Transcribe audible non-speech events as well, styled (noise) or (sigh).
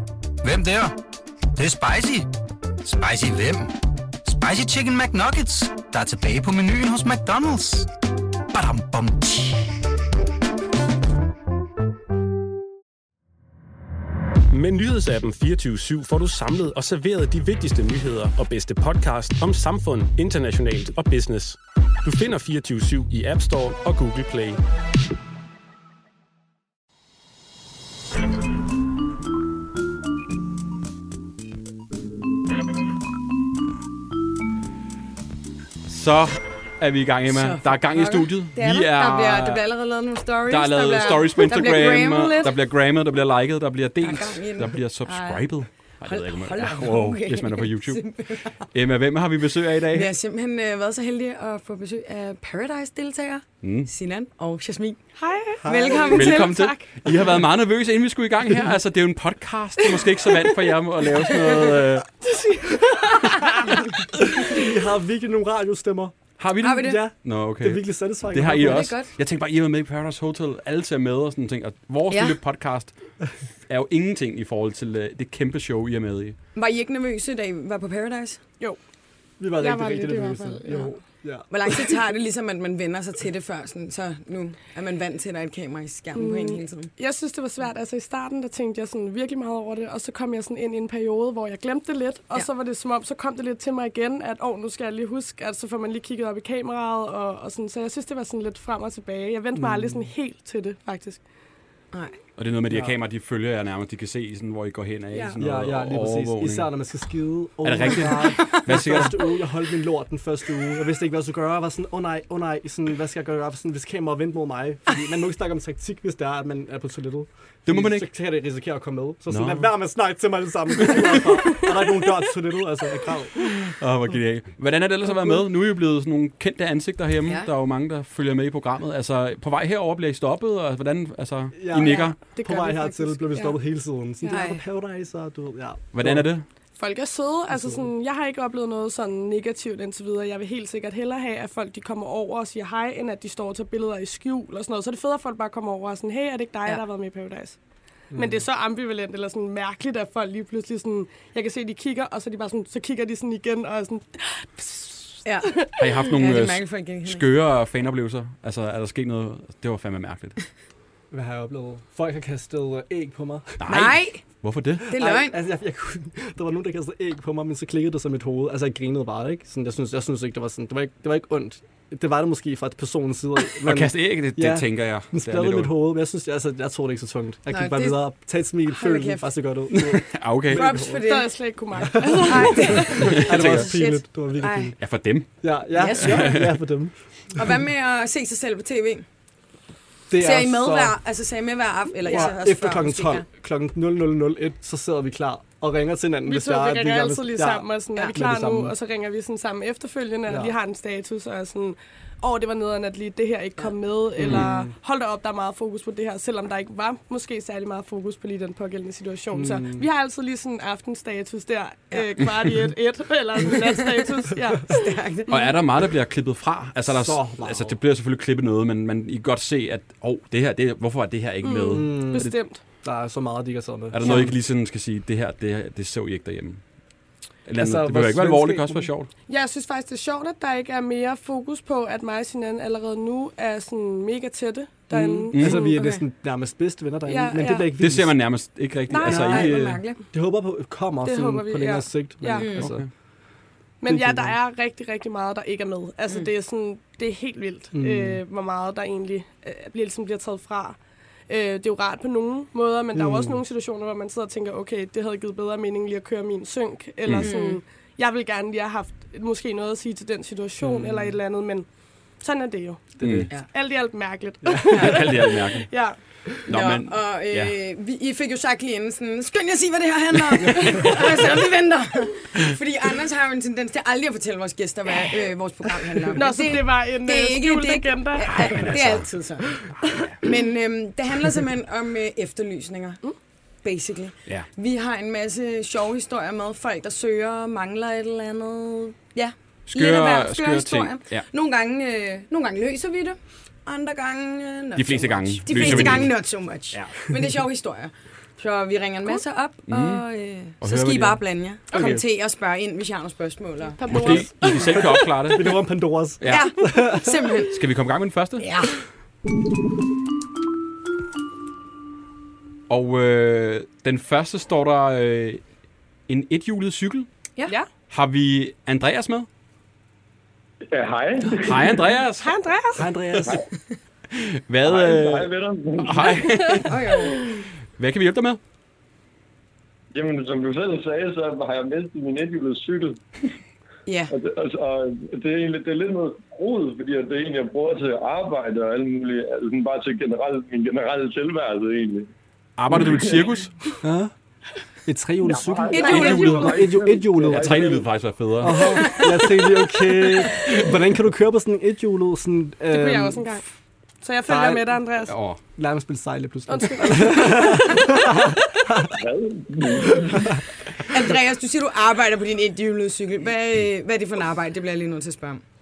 Hvem der? Det, er? det er spicy. Spicy hvem? Spicy Chicken McNuggets, der er tilbage på menuen hos McDonald's. Badum, bom, tji. Med nyhedsappen 24-7 får du samlet og serveret de vigtigste nyheder og bedste podcast om samfund, internationalt og business. Du finder 24-7 i App Store og Google Play. Så er vi i gang, Emma. Så der er gang i pokker. studiet. Det er vi der. er, Der, bliver, der bliver allerede lavet nogle stories. der er lavet stories på Instagram, Der bliver grammet lidt. der bliver grammet, der bliver liket, der bliver delt, gang i den. der, bliver subscribet. Ej, det ved jeg ikke, om Hold- jeg- hold op, wow, okay. hvis man er på YouTube. Simpelthen. Emma, hvem har vi besøg af i dag? Vi har simpelthen øh, været så heldige at få besøg af Paradise-deltagere, mm. Sinan og Jasmin. Hej. Velkommen, Velkommen til. til. Tak. I har været meget nervøse, inden vi skulle i gang her. Altså, det er jo en podcast. Det er måske ikke så vant for jer at lave sådan noget. Øh... I har virkelig nogle radiostemmer. Har vi det? Har vi det? Ja, Nå, okay. det er virkelig satisfying. Det har I Det er også. godt. Jeg tænkte bare, I har været med i Paradise Hotel. Alle ser med og sådan ting. Og vores Ja. lille podcast er jo ingenting i forhold til øh, det kæmpe show, I er med i. Var I ikke nervøse, da I var på Paradise? Vi var Jeg rigtig, var rigtig lidt i hvert nervøse. fald, Jo, ja. Hvor lang tid tager det ligesom, at man vender sig til det før? Sådan, så nu er man vant til, at der er et kamera i skærmen mm. på en hele tiden. Jeg synes, det var svært. Altså i starten, der tænkte jeg sådan virkelig meget over det, og så kom jeg sådan ind i en periode, hvor jeg glemte det lidt, og Ja. ja. så var det som om, så kom det lidt til mig igen, at åh, nu skal jeg lige huske, at så får man lige kigget op i kameraet, og, og sådan, så jeg synes, det var sådan lidt frem og tilbage. Jeg vendte mig aldrig Mm. sådan helt til det, faktisk. Nej. Og det er noget med de her Ja. kameraer, de følger jer nærmest. De kan se, sådan, hvor I går hen af. Ja. Sådan Ja, noget, ja, og lige overvågning. præcis. Især når man skal skide. Oh Er det my rigtigt? God. Hvad Den siger du? første uge, jeg holdt min lort den første uge. Jeg vidste ikke, hvad jeg skulle gøre. Jeg var sådan, åh oh, nej, åh oh, nej, sådan, hvad skal jeg gøre, sådan, hvis kameraet vendte mod mig? Fordi man må ikke snakke om taktik, hvis det er, at man er på toilettet. Det må Fordi man (laughs) ikke. Så kan det risikere at komme med. Så sådan, Nå. lad være med at snakke til mig det samme. Det er herfra. Og der er ikke nogen dør til toilettet, altså, jeg græd. Åh, oh, hvor genialt. Hvordan er det ellers at være med? Nu er I jo blevet sådan nogle kendte ansigter herhjemme. Ja. Ja. Der er jo mange, der følger med i programmet. Altså, på vej herover bliver I stoppet, og hvordan, altså, ja. Ja. I nikker. Det På gør vej vi hertil faktisk. blev vi stoppet hele tiden. Sådan, Nej. det er på Paradise, og du ved, ja. Hvordan er det? Folk er søde. Altså sådan, jeg har ikke oplevet noget sådan negativt indtil videre. Jeg vil helt sikkert hellere have, at folk de kommer over og siger hej, end at de står og tager billeder i skjul og sådan noget. Så er det fedt, at folk bare kommer over og sådan, hey, er det ikke dig, Ja. ja. der har været med i Paradise? Men Mm. det er så ambivalent eller sådan mærkeligt, at folk lige pludselig sådan, jeg kan se, de kigger, og så, er de bare sådan, så kigger de sådan igen og er sådan, Ja, Har I haft nogle øh, ja det er ja, mærkeligt, folk ikke skøre fanoplevelser? Altså, er der sket noget? Det var fandme (laughs) mærkeligt. Hvad har jeg oplevet? Folk har kastet øh, æg på mig. Nej, Hvorfor det? det er Ej, løgn. Altså, jeg, jeg, kunne- der var nogen, der kastede æg på mig, men så klikkede det så i mit hoved. Altså, jeg grinede bare, ikke? Sådan, jeg, synes, jeg synes ikke, det var sådan... Det var ikke, det var ikke ondt. Det var det måske fra et personens (laughs) side. At kaste æg, det, ja. Ja. det tænker jeg. den Det er spladrede mit lidt ondt. hoved, men jeg synes, altså, jeg tog det ikke så tungt. Jeg Nå, gik bare det- videre, tag et smil, Hold da følte den kæft. bare så godt (laughs) (laughs) ud. Ej, Ah, okay. Props for det. (laughs) der er jeg slet ikke kunne magte. Nej. det var tænker- også pinligt. Det var virkelig Ej. pinligt. Ja, for dem. Ja, ja, Ja, (laughs) sure. ja, ja, for dem. Og hvad med at se sig selv på tv? Det Ser I med hver, altså ser I med hver aften? Eller I ser Ja, også efter før, kl. måske, 12, kl. 00.01, så sidder vi klar og ringer til hinanden, Vi hvis to jeg vi er... ringer altid lige sammen, og sådan, Ja. er vi Med det klar samme. nu? Og så ringer vi sådan sammen efterfølgende, og Ja. ja. lige har en status, og er sådan, åh, det var nederen, at lige det her ikke kom med, eller hold da op, der er meget fokus på det her, selvom der ikke var måske særlig meget fokus på lige den pågældende situation. Så vi har altid lige sådan en aftenstatus der, Ja. ja. øh, kvart i et, et, eller sådan en natstatus. Ja. Stærkt. Og er der meget, der bliver klippet fra? Altså, der er, Så meget. altså det bliver selvfølgelig klippet noget, men man, I kan godt se, at oh, det her, det, hvorfor er det her ikke med? Mm, Bestemt. der er så meget, de ikke har siddet med. Er der noget, I ikke lige sådan skal sige, det her, det, her, det så I ikke derhjemme? Eller Altså, altså, det behøver ikke være vores alvorligt, det kan også være venskab- sjovt. Ja, jeg synes faktisk, det er sjovt, at der ikke er mere fokus på, at mig og Sinan allerede nu er sådan mega tætte derinde. Mm. Altså, vi er Okay. næsten nærmest bedste venner derinde, Ja, men ja. det bliver ikke Det ser vist. man nærmest ikke rigtigt. Nej, altså, Nej, I, hvor øh, mærkeligt. Det håber på kommer Det sådan håber vi, på længere ja. sigt. Men, Ja. Mm. altså, Okay. Men Det er ja, fint der nok. er rigtig, rigtig meget, der ikke er med. Altså, Mm. mm. det, er sådan, det er helt vildt, Mm. mm. øh, hvor meget der egentlig øh, bliver, ligesom bliver taget fra. Øh, det er jo rart på nogle måder, men mm. der er jo også Mm. nogle situationer, hvor man sidder og tænker, okay, det havde givet bedre mening lige at køre min synk, eller Mm. mm. sådan, jeg vil gerne lige have haft måske noget at sige til den situation, Mm. mm. eller et eller andet, men sådan er det jo. det er Mm. det. Ja. Alt i alt mærkeligt. alt det her mærkeligt. (laughs) ja. (laughs) Nå, Nå, men, og øh, ja. vi, I fik jo sagt lige inden sådan, skynd jer at sige, hvad det her handler om. (laughs) altså, vi venter. Fordi Anders har jo en tendens til aldrig at fortælle vores gæster, hvad øh, vores program handler om. Nå, så det, var en det er øh, ikke- skjult det er ikke- agenda. Ja, det er altså. altid så. Men øhm, det handler simpelthen om øh, efterlysninger. Basically. Ja. Vi har en masse sjove historier med folk, der søger, mangler et eller andet. Ja, lidt af skøre, hvert. skøre ting. historier. Ja. Nogle gange, øh, nogle gange løser vi det. andre gange øh, not De fleste so gange much. lyser De vi fleste det gange ind. not so much. Ja. Men det er sjov historie. Så vi ringer en masse op, og, øh, og så Mhm. hører, skal hvad I de bare har. blande jer. Okay. Kom til at spørge ind, hvis jeg har nogle spørgsmål. Og... Måske I selv kan opklare det. Vi laver en Pandoras. Ja. Ja, simpelthen. Skal vi komme i gang med den første? Ja. Og øh, den første står der øh, en ethjulet cykel. Ja. Har vi Andreas med? Ja, hej. Hej Andreas. Hej Andreas. Hej, Andreas. Hvad, Hej, øh, (laughs) venner. hej. Oh, jo. Hvad kan vi hjælpe dig med? Jamen, som du selv sagde, så har jeg mistet min ethjulede cykel. Ja. Og det, altså, og det, er egentlig, det er lidt noget rod, fordi at det er egentlig, jeg bruger til arbejde og alt muligt. Altså, sådan bare til generelt, min generelle tilværelse, egentlig. Arbejder du i et cirkus? Et trehjulet cykel. Et Nå, Et, jo- et hjulet. Ja, tak. Træne ville faktisk være federe. Aha, jeg tænkte, okay, hvordan kan du køre på sådan en ethjulet? Sådan, Det kunne jeg øhm, også engang. Så jeg følger nej. med dig, Andreas. Åh, Lad mig spille sejle pludselig. Undskyld. Andreas, du siger, du arbejder på din indhjulede cykel. Hvad, øh, hvad er det for en arbejde? Det bliver jeg lige nødt til at spørge om.